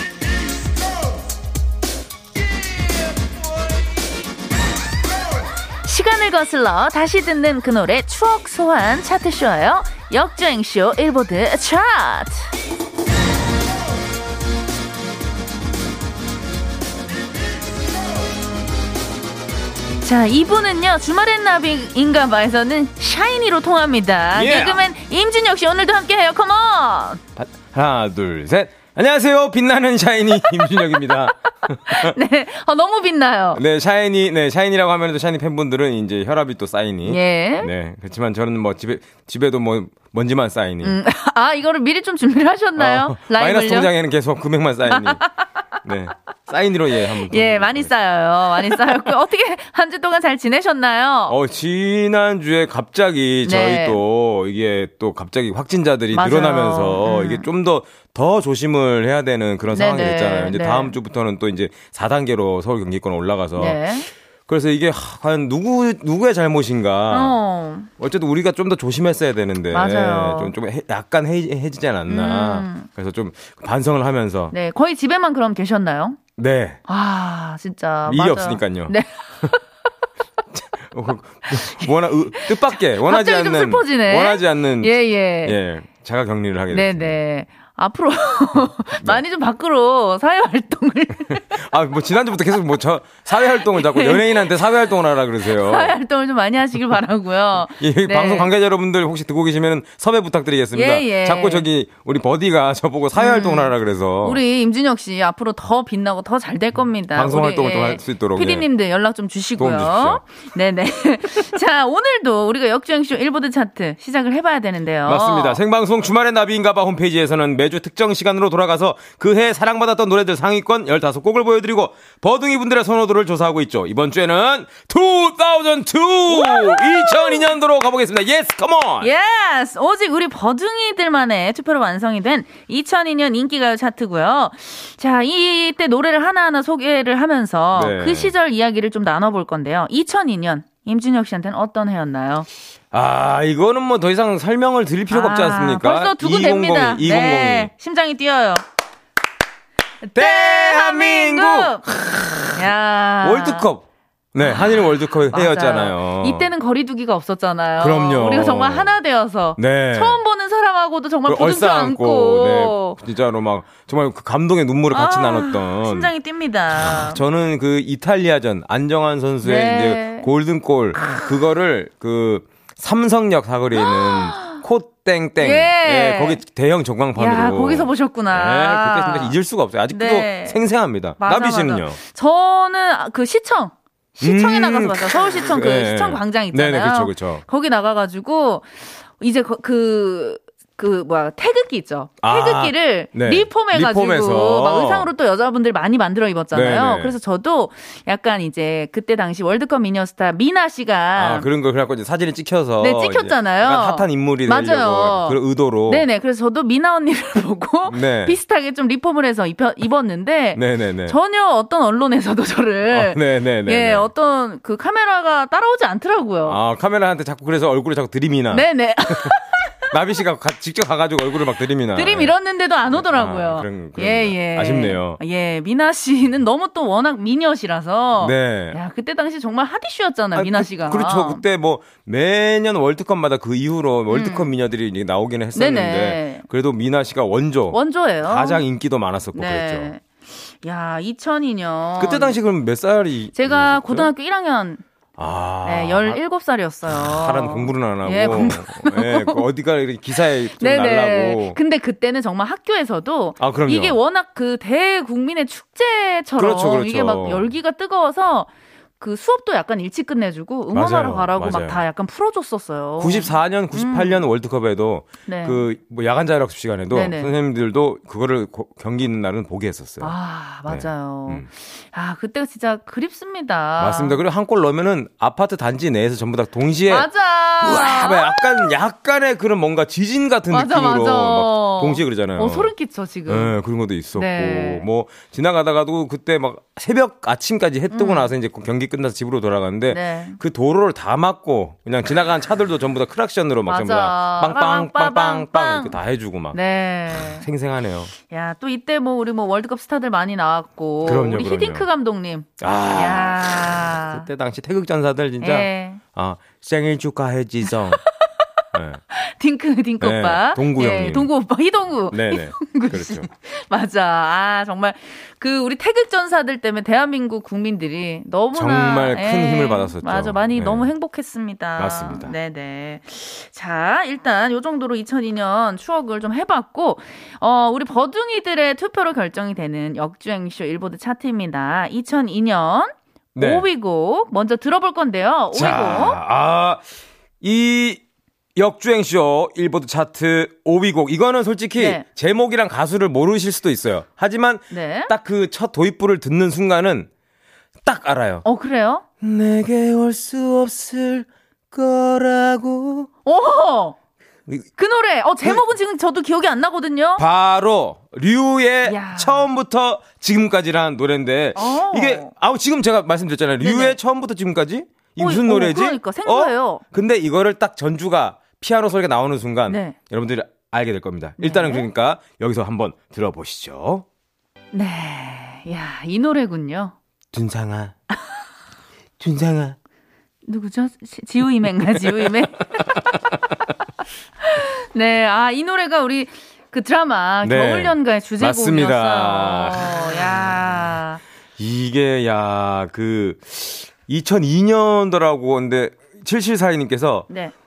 시간을 거슬러 다시 듣는 그 노래 추억 소환 차트쇼예요. 역주행쇼 일보드 차트. 자, 이분은요, 주말엔 나비인가 봐에서는 샤이니로 통합니다. 예. 개그맨 임진혁 씨 오늘도 함께해요. 컴온! 다- 하나 둘 셋. 안녕하세요. 빛나는 샤이니 김준혁입니다. 네, 어, 너무 빛나요. 네, 샤이니, 네, 샤이니라고 하면 또 샤이니 팬분들은 이제 혈압이 또 쌓이니. 예. 네, 그렇지만 저는 뭐 집에, 집에도 뭐 먼지만 쌓이니. 음, 아, 이거를 미리 좀 준비를 하셨나요? 어, 마이너스 라이브를요? 통장에는 계속 금액만 쌓이니. 네. 사인으로 예, 한번. 예, 많이 쌓여요. 많이 쌓였고 어떻게 한 주 동안 잘 지내셨나요? 어, 지난주에 갑자기 네. 저희 또 이게 또 갑자기 확진자들이 맞아요. 늘어나면서 음. 이게 좀 더 더 조심을 해야 되는 그런 상황이 네네. 됐잖아요. 이제 네. 다음 주부터는 또 이제 4단계로 서울 경기권 올라가서 네. 그래서 이게 하, 과연 누구 누구의 잘못인가? 어. 어. 쨌든 우리가 좀 더 조심했어야 되는데 맞아요. 좀, 좀 해- 약간 해지지 않았나. 음. 그래서 좀 반성을 하면서 네, 거의 집에만 그럼 계셨나요? 네 아, 진짜. 일이 맞아요. 없으니까요. 네. 어, 그, 원하 으, 뜻밖의 원하지 갑자기 좀 않는 슬퍼지네. 원하지 않는 예, 예. 음. 예, 자가 격리를 하게 네, 됐습니다. 네. 앞으로 많이 좀 밖으로 사회 활동을 아, 뭐 지난주부터 계속 뭐 저 사회 활동을 자꾸 연예인한테 사회 활동을 하라 그러세요. 네. 사회 활동을 좀 많이 하시길 바라고요. 어. 예, 여기 네. 방송 관계자 여러분들 혹시 듣고 계시면 섭외 부탁드리겠습니다. 예, 예. 자꾸 저기 우리 버디가 저보고 사회 활동을 하라 그래서 우리 임준혁 씨 앞으로 더 빛나고 더 잘 될 겁니다. 어. 방송 활동을 더할수 있도록, 예. 피디님들 연락 좀 도움 주시고요. 주십시오. 네네. 자 오늘도 우리가 역주행쇼 일보드 차트 시작을 해봐야 되는데요. 맞습니다. 생방송 주말의 나비인가봐 홈페이지에서는 매주 특정 시간으로 돌아가서 그해 사랑받았던 노래들 상위권 15곡을 보여드리고 버둥이 분들의 선호도를 조사하고 있죠. 이번 주에는 2002! 2002년도로 가보겠습니다. 예스, 컴온! Yes! 오직 우리 버둥이들만의 투표로 완성이 된 2002년 인기가요 차트고요. 자, 이때 노래를 하나하나 소개를 하면서 네. 그 시절 이야기를 좀 나눠볼 건데요. 2002년. 임준혁 씨한테는 어떤 해였나요? 아, 이거는 뭐 더 이상 설명을 드릴 필요가 없지 아, 않습니까? 벌써 두근됩니다. 2002, 2002. 네, 심장이 뛰어요. 대한민국! 야 월드컵. 네, 한일 월드컵 아. 맞아요. 해였잖아요. 이때는 거리두기가 없었잖아요. 그럼요. 우리가 정말 하나 되어서 네. 처음 보는 사람하고도 정말 그걸 부둥켜 안고 네, 진짜로 막 정말 그 감동의 눈물을 아, 같이 나눴던 심장이 뜁니다. 저는 그 이탈리아전 안정환 선수의 네. 이제 골든골 그거를 그 삼성역 사거리에 있는 예. 코땡땡 예, 거기 대형 전광판으로 야, 거기서 보셨구나. 네, 그때 진짜 잊을 수가 없어요. 아직도 네. 생생합니다. 맞아, 나비 씨는요? 맞아. 저는 아, 그 시청 시청에 음. 나가서 봤어요. 서울시청 그 네. 시청 광장 있잖아요. 네네, 그쵸, 그쵸. 거기 나가가지고 이제 거- 그. 그 뭐야 태극기 있죠 아, 태극기를 네. 리폼해가지고 리폼해서. 막 의상으로 또 여자분들 많이 만들어 입었잖아요 네네. 그래서 저도 약간 이제 그때 당시 월드컵 미녀스타 미나 씨가 아, 그런 거 그래갖고 이제 사진을 찍혀서 네, 이제 찍혔잖아요. 약간 핫한 인물이 맞아요. 되려고 그런 의도로 네네 그래서 저도 미나 언니를 보고 네. 비슷하게 좀 리폼을 해서 입었는데 네네네. 전혀 어떤 언론에서도 저를 어, 네네네. 예, 어떤 그 카메라가 따라오지 않더라고요. 아 카메라한테 자꾸 그래서 얼굴에 자꾸 들이미나 네네. 나비 씨가 가- 직접 가가지고 얼굴을 막 네. 들이미나 드림 잃었는데도 안 오더라고요. 예. 아, 그런- 그런- 예, 예. 아쉽네요. 예, 미나 씨는 너무 또 워낙 미녀시라서. 네. 야, 그때 당시 정말 핫이슈였잖아, 아, 요 미나 그- 씨가. 그렇죠. 그때 뭐 매년 월드컵마다 그 이후로 월드컵 미녀들이 이제 나오기는 음. 했었는데 네네. 그래도 미나 씨가 원조 원조예요. 네. 가장 인기도 많았었고 그랬죠. 야, 2002년. 그때 당시 그럼 몇 살이 어. 제가 되셨죠? 고등학교 1학년, 아 네, 17살이었어요. 사람 공부는 안 하고 예, 공부. 예, 그 어디가 이렇게 기사에 좀 날라고 근데 그때는 정말 학교에서도 아, 그럼요. 이게 워낙 그 대국민의 축제처럼 그렇죠, 그렇죠. 이게 막 열기가 뜨거워서 그 수업도 약간 일찍 끝내주고 응원하러 맞아요, 가라고 맞아요. 막 다 약간 풀어줬었어요. 94년, 98년 월드컵에도 음. 네. 그 뭐 야간 자율학습 시간에도 네네. 선생님들도 그거를 고- 경기 있는 날은 보게 했었어요. 아 맞아요. 네. 음. 아 그때가 진짜 그립습니다. 맞습니다. 그리고 한 골 넣으면은 아파트 단지 내에서 전부 다 동시에 맞아. 와, 막 약간 약간의 그런 뭔가 지진 같은 맞아, 느낌으로 맞아. 막 동시에 그러잖아요. 어, 소름 끼쳐 지금. 예, 그런 것도 있었고 네. 뭐 지나가다가도 그때 막 새벽 아침까지 해 뜨고 나서 이제 그 경기 끝나서 집으로 돌아가는데 음. 네. 그 도로를 다 막고 그냥 지나간 차들도 전부 다 크락션으로 막 전부 다 맞아. 빵빵빵빵빵 빵빵빵빵. 이렇게 다 해주고 막 네. 생생하네요. 야, 또 이때 뭐 우리 뭐 월드컵 스타들 많이 나왔고 그럼요, 우리 그럼요. 히딩크 감독님. 아 야. 그때 당시 태극 전사들 진짜 예. 아 생일 축하해 지성. 네. 딩크 딩크 네, 오빠. 동구 예, 형님. 동구 오빠 희동구. 네네. 희동구 씨. 그렇죠. 맞아. 아, 정말 그 우리 태극 전사들 때문에 대한민국 국민들이 너무나 예, 정말 큰 힘을 받았었죠. 맞아. 많이 네. 너무 행복했습니다. 맞습니다. 네, 네. 자, 일단 요 정도로 2002년 추억을 좀해 봤고 어, 우리 버둥이들의 투표로 결정이 되는 역주행쇼 일보드 차트입니다. 2002년 네. 5위 곡 먼저 들어볼 건데요. 5위 곡. 자, 아, 이 역주행쇼 일보드 차트 5위 곡. 이거는 솔직히 네. 제목이랑 가수를 모르실 수도 있어요. 하지만 네. 딱 그 첫 도입부를 듣는 순간은 딱 알아요. 어, 그래요? 내게 올 수 없을 거라고. 오! 이- 그 노래. 어 제목은 지금 저도 기억이 안 나거든요. 바로 류의 야. 처음부터 지금까지라는 노래인데 어. 이게 아 지금 제가 말씀드렸잖아요. 류의 네네. 처음부터 지금까지 이 어, 무슨 어, 노래지? 어? 그러니까 생소해요. 근데 이거를 딱 전주가 피아노 소리가 나오는 순간 네. 여러분들이 알게 될 겁니다. 일단은 그러니까 여기서 한번 들어보시죠. 네. 야, 이 노래군요. 준상아. 준상아. 누구죠? 시- 지우이맨가 지우이맨. 네. 아, 이 노래가 우리 그 드라마 네. 겨울 연가의 주제곡이었어요. 맞습니다. 야. 이게 야 그 2002년도라고 근데 7742님께서 네.